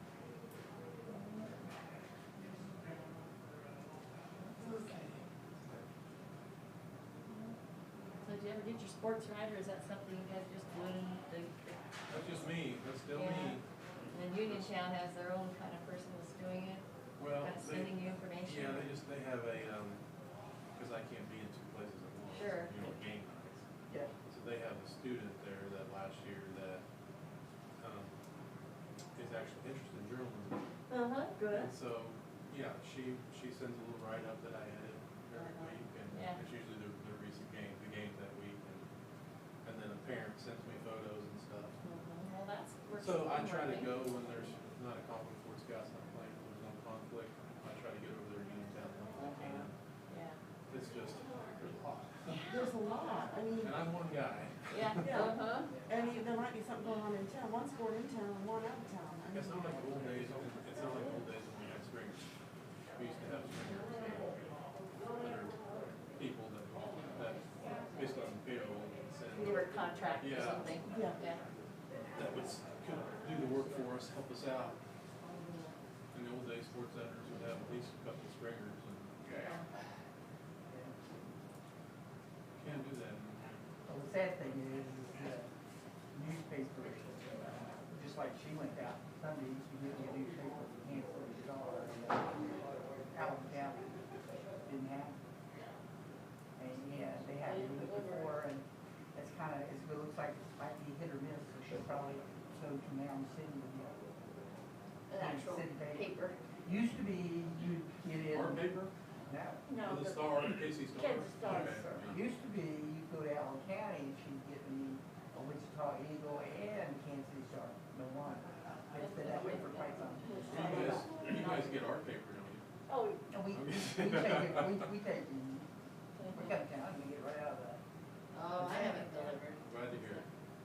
Mm, Okay. So did you ever get your sports right, or is that something you guys just doing? the- That's just me. That's still Yeah. me. And Uniontown has their own kind of person that's doing it, Well, kind of Oh, they, sending you information. yeah, they just, they have a, um, cause I can't be in two places at once. Sure. You know, game nights. Yeah. So they have a student there that last year that, um, is actually interested in journalism. Uh-huh, good. And so, yeah, she, she sends a little write-up that I edit every Uh-huh. week, and Yeah. it's usually the, the recent game, the games that week, and, and then a parent sends me photos and stuff. Mhm, Well, that's. works- So I try to working. go when there's not a conflict for Scott's not playing, when there's no conflict, I try to get over there and get down if I can. Yeah, It's just, there's a lot. There's a lot, I mean, And I'm one guy. yeah, Yeah. uh-huh. and you- there might be something going on in town, one's going in town and one out of town. I mean, It's not like old days, it's not like old days when we had spring, we used to have spring. There are people that, that based on payroll and send, We were contract or Yeah. something. Yeah. Yeah. that would, s- could do the work for us, help us out. In the old days, sports editors would have at least a couple springers and. Can't do that anymore. Well, the sad thing is, is that newspaper, just like she went out Sunday, she didn't get a newspaper for Kansas City Star, uh, out of town, didn't have. it. And, yeah, they had it before, and it's kinda, it's, it looks like it might be hit or miss, so she'll probably go to Mound City. and get it. An actual Sit there. paper. Used to be, you'd get in, Art paper, now, No, for the the- star, the Casey Star. Kansas Star, Okay. sir. Used to be, you'd go to Allen County and she'd get me a Wichita Eagle and Kansas City Star, the one. It's been that way for quite some You time. guys, you guys get art paper, don't you? oh, And we, we take it, we, we take, we come down and we get right out of the. Oh, I haven't delivered. Glad to hear it.